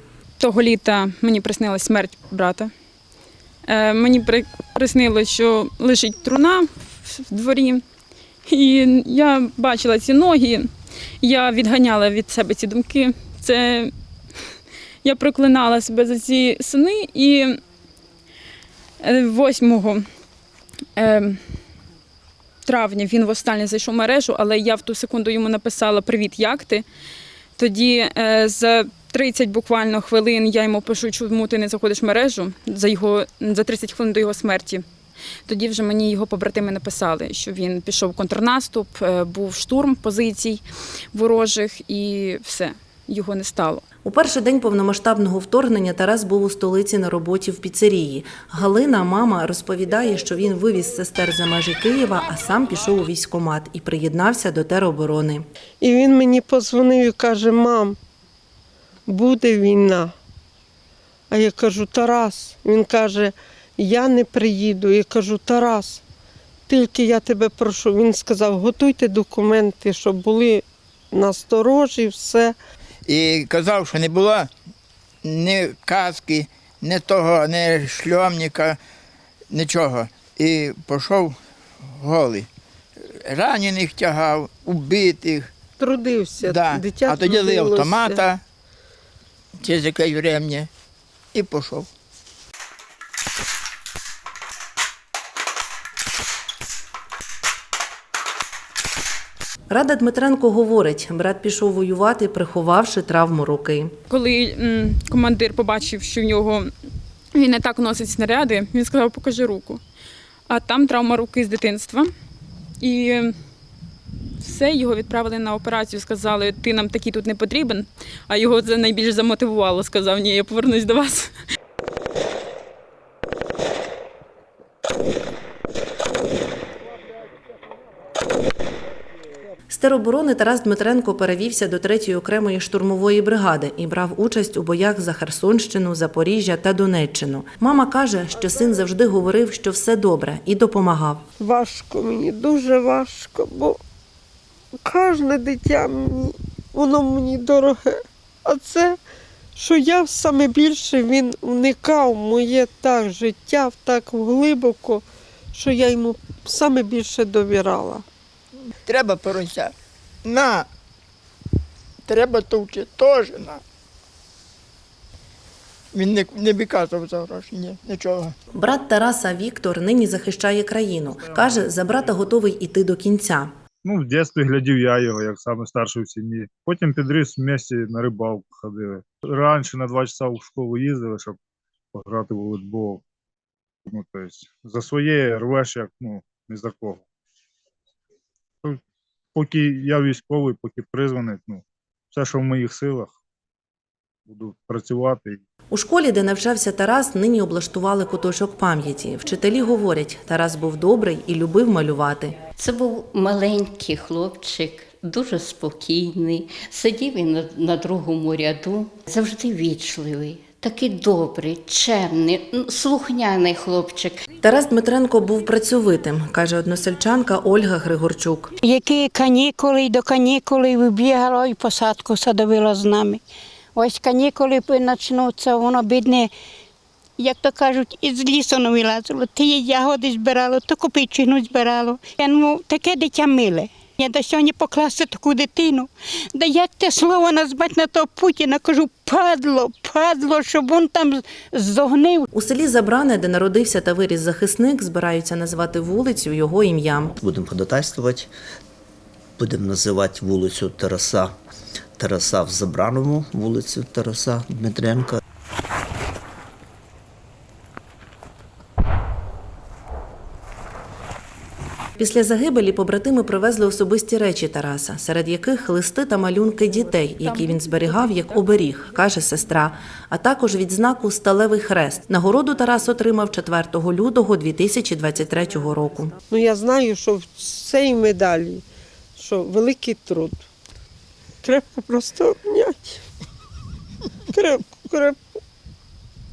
Того літа мені приснилась смерть брата. Е, мені при- приснилось, що лежить труна в дворі. І я бачила ці ноги, я відганяла від себе ці думки. Це я проклинала себе за ці сини і е, 8 е, травня він востаннє зайшов в мережу, але я в ту секунду йому написала Привіт, як ти? Тоді е, за 30 буквально хвилин я йому пишу, чому ти не заходиш в мережу за його за 30 хвилин до його смерті. Тоді вже мені його побратими написали, що він пішов в контрнаступ, е, був штурм позицій ворожих і все, його не стало. У перший день повномасштабного вторгнення Тарас був у столиці на роботі в піцерії. Галина, мама, розповідає, що він вивіз сестер за межі Києва, а сам пішов у військкомат і приєднався до тероборони. І він мені подзвонив і каже: мам, буде війна. А я кажу, Тарас. Він каже, я не приїду. Я кажу, Тарас, тільки я тебе прошу. Він сказав, готуйте документи, щоб були насторожі, все. І казав, що не було ні каски, ні того, ні шльомника, нічого. І пішов голий. Ранених тягав, убитих. Трудився. Да. Дитя А тоді автомата через якесь врем'я і пішов. Рада Дмитренко говорить, брат пішов воювати, приховавши травму руки. Коли командир побачив, що в нього він не так носить снаряди, він сказав, покажи руку. А там травма руки з дитинства. І все, його відправили на операцію, сказали, ти нам такий тут не потрібен. А його це найбільш замотивувало. Сказав, ні, я повернусь до вас. Тероборони Тарас Дмитренко перевівся до 3-ї окремої штурмової бригади і брав участь у боях за Херсонщину, Запоріжжя та Донеччину. Мама каже, що син завжди говорив, що все добре, і допомагав. Важко мені, дуже важко, бо кожне дитя мені, воно мені дороге. А це, що я саме більше він вникав в моє так життя, так глибоко, що я йому саме більше довіряла. Треба порося. На. Треба товче, теж на. Він не, не виказував за гроші, ні, нічого. Брат Тараса Віктор нині захищає країну. Каже, за брата готовий іти до кінця. Ну, в дитинстві глядів я його, як саме старший в сім'ї. Потім підріс в місті на рибалку ходили. Раніше на два часа в школу їздили, щоб пограти в волейбол. Ну, тобто, за своє рвеш, як ну, не за кого. Поки я військовий, поки призваний, ну, все, що в моїх силах, буду працювати. У школі, де навчався Тарас, нині облаштували куточок пам'яті. Вчителі говорять, Тарас був добрий і любив малювати. Це був маленький хлопчик, дуже спокійний. Сидів він на, на другому ряду, завжди вічливий, такий добрий, чемний, слухняний хлопчик. Тарас Дмитренко був працьовитим, каже односельчанка Ольга Григорчук. Які канікули й до канікули вибігало і посадку садовило з нами. Ось канікули почнуться, воно бідне, як то кажуть, із лісу не вилазило. Ті ягоди збирало, то копійчину збирало. Я, ну, таке дитя миле. Я до сьогодні покласти таку дитину. Да як те слово назвати на того Путіна, кажу, падло, падло, щоб він там зогнив. У селі Забране, де народився та виріс захисник, збираються назвати вулицю його ім'ям. Будемо ходатайствувати, будемо називати вулицю Тараса Тараса в Забраному, вулицю Тараса Дмитренка. Після загибелі побратими привезли особисті речі Тараса, серед яких листи та малюнки дітей, які він зберігав як оберіг, каже сестра, а також відзнаку Сталевий хрест. Нагороду Тарас отримав 4 лютого 2023 року. Ну я знаю, що в цій медалі, що великий труд. Крепко просто обняти. Крепко, крепко.